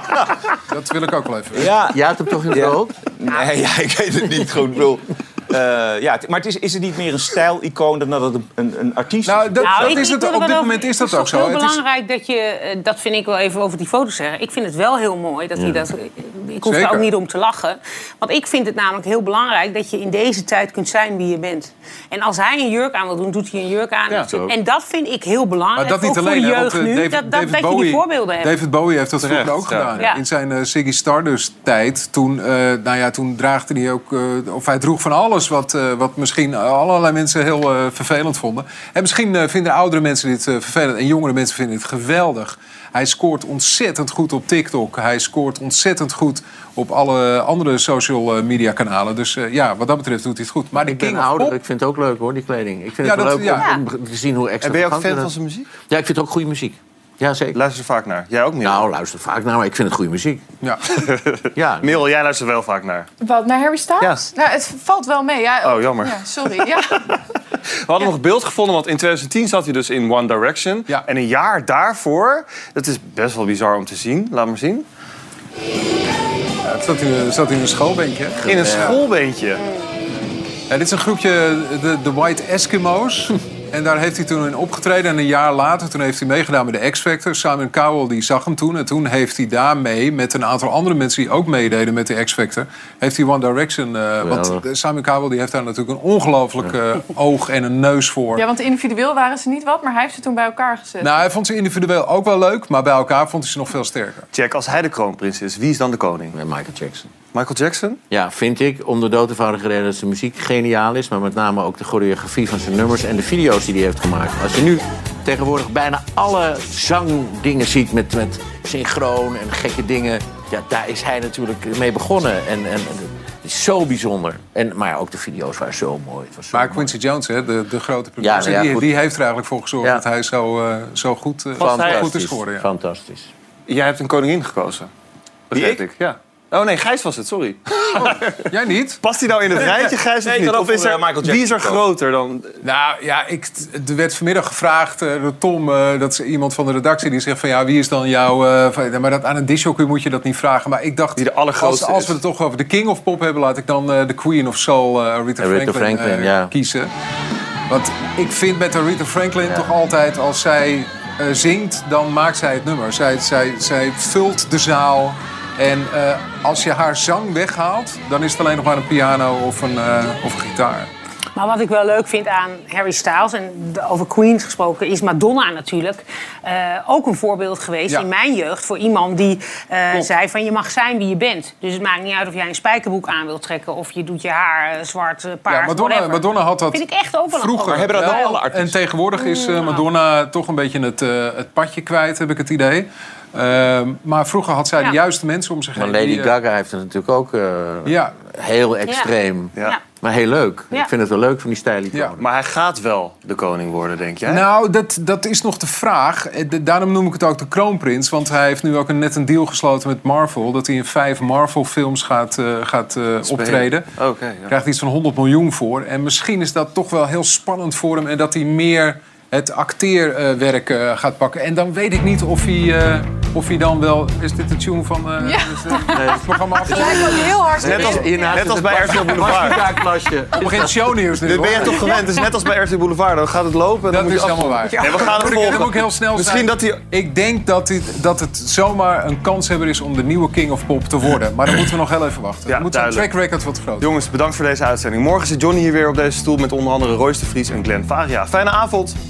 dat wil ik ook wel even weten. Ja. Jij had hem toch in het rood? Nee, ja, ik weet het niet goed. Bedoel, eh, ja, maar het is, is het niet meer een stijlicoon dan dat het een, een, artiest is? Nou, dat, Nou, dat ik- is ik het, op dit moment is dat ook zo. heel Het is, belangrijk dat je, eh, dat vind ik wel even over die foto's zeggen. Ik vind het wel heel mooi dat hij dat. Ik hoef er ook niet om te lachen. Want ik vind het namelijk heel belangrijk dat je in deze tijd kunt zijn wie je bent. En als hij een jurk aan wil doen, doet hij een jurk aan. Ja, en dat vind ik heel belangrijk. Maar dat niet ook alleen, voor de hè, jeugd eh, nu. David- dat dat, David dat je Bowie- die voorbeelden hebt. David Bowie heeft dat vroeger ook ja. gedaan. Ja. In zijn eh, Ziggy Stardust tijd, toen, eh, nou ja, toen draagde hij ook, eh, of hij droeg van alles wat, eh, wat misschien allerlei mensen heel eh, vervelend vonden. En misschien vinden oudere mensen dit eh, vervelend en jongere mensen vinden het geweldig. Hij scoort ontzettend goed op TikTok. Hij scoort ontzettend goed op alle andere social eh, media kanalen. Dus eh, ja, wat dat betreft doet hij het goed. Maar de Ik ben King of ouder, Pop... ik vind Ja, ja. Ja. Ja, zeker. Luister er vaak naar. Jij ook, Merel? Nou, luister vaak naar, maar ik vind het goede muziek. Ja. ja. Merel, jij luistert wel vaak naar. Wat, naar Harry Styles? Nou, het valt wel mee. Ja, Oh, jammer. Ja, sorry. Ja. We hadden nog beeld gevonden, want in 2010 zat hij dus in One Direction. En een jaar daarvoor, dat is best wel bizar om te zien. Laat maar zien. Ja, het zat in, zat in een schoolbeentje. In een schoolbeentje. Ja, dit is een groepje, de, de White Eskimo's. En daar heeft hij toen in opgetreden. En een jaar later toen heeft hij meegedaan met de X-Factor. Simon Cowell die zag hem toen. En toen heeft hij daarmee, met een aantal andere mensen die ook meededen met de X-Factor... heeft hij One Direction... eh, want Geweldig. Simon Cowell die heeft daar natuurlijk een ongelooflijk eh, oog en een neus voor. ja, want individueel waren ze niet wat, maar hij heeft ze toen bij elkaar gezet. Nou, hij vond ze individueel ook wel leuk. Maar bij elkaar vond hij ze nog veel sterker. Jack, als hij de kroonprins is, wie is dan de koning? Michael Jackson. Michael Jackson? Ja, vind ik. Om de dood eenvoudige reden dat zijn muziek geniaal is. Maar met name ook de choreografie van zijn nummers en de video's die hij heeft gemaakt. Als je nu tegenwoordig bijna alle zangdingen ziet met, met synchroon en gekke dingen. Ja, daar is hij natuurlijk mee begonnen. En, en, en het is zo bijzonder. En, maar ook de video's waren zo mooi. Het was zo Maar Quincy Jones, hè, de, de grote producer, Ja, nou ja, die, die heeft er eigenlijk voor gezorgd Ja. dat hij zo, eh, zo goed, goed is geworden. Ja. Fantastisch. Jij hebt een koningin gekozen. Begrijp ik? Ja. Oh nee, Gijs was het, sorry. Jij niet? Past hij nou in het rijtje, Gijs, of Nee, ik niet? Of is er, eh, wie is er groter dan... Nou ja, ik, er werd vanmiddag gevraagd eh, door Tom, eh, dat is iemand van de redactie, die zegt van ja, wie is dan jouw. eh, van- maar dat, aan een disjockey moet je dat niet vragen. Maar ik dacht, Die de allergrootste als, we het toch over de King of Pop hebben, laat ik dan eh, de Queen of Soul, eh, Aretha Aretha Franklin, Franklin, eh, ja. kiezen. Want ik vind met Aretha Franklin toch altijd, als zij eh, zingt, dan maakt zij het nummer. Zij, zij, zij vult de zaal. En eh, als je haar zang weghaalt, dan is het alleen nog maar een piano of een, eh, of een gitaar. Maar wat ik wel leuk vind aan Harry Styles, en over Queens gesproken, is Madonna natuurlijk eh, ook een voorbeeld geweest Ja. in mijn jeugd voor iemand die eh, zei van je mag zijn wie je bent. Dus het maakt niet uit of jij een spijkerbroek aan wilt trekken of je doet je haar zwart, paars, Ja, Madonna, whatever. Madonna had dat Vind ik echt ook wel een vroeger. groot wel. En tegenwoordig is Madonna toch een beetje het, het padje kwijt, heb ik het idee. Ehm, maar vroeger had zij de juiste mensen om zich Maar heen. Lady die, eh, Gaga heeft het natuurlijk ook eh, Ja. heel extreem. Ja. Ja. Maar heel leuk. Ja. Ik vind het wel leuk van die stijl. Ja. Maar hij gaat wel de koning worden, denk jij? Nou, dat, dat is nog de vraag. Eh, Daarom noem ik het ook de kroonprins. Want hij heeft nu ook een, net een deal gesloten met Marvel... dat hij in vijf Marvel-films gaat, eh, gaat eh, optreden. Oké, ja. krijgt iets van 100 miljoen voor. En misschien is dat toch wel heel spannend voor hem... en dat hij meer het acteerwerk eh, gaat pakken. En dan weet ik niet of hij, eh, of hij dan wel... Is dit de tune van eh, Ja. is dit- het programma af? Het lijkt me heel hard. Net als, net als bij RTL Boulevard. klasje. Het begint shownieuws nu. Dit ben je toch gewend? Het is net als bij RTL Boulevard. Dan gaat het lopen en dan Dat moet je is helemaal waar. En we gaan het volgen. dan moet ik heel snel Misschien zijn. dat hij... Ik denk dat, hij, dat het zomaar een kanshebber is om de nieuwe King of Pop te worden. Maar dan moeten we nog heel even wachten. Ja, dan moet zijn track record wat groter. Jongens, bedankt voor deze uitzending. Morgen zit Johnny hier weer op deze stoel met onder andere Royce de Vries en Glenn Varia. Fijne avond.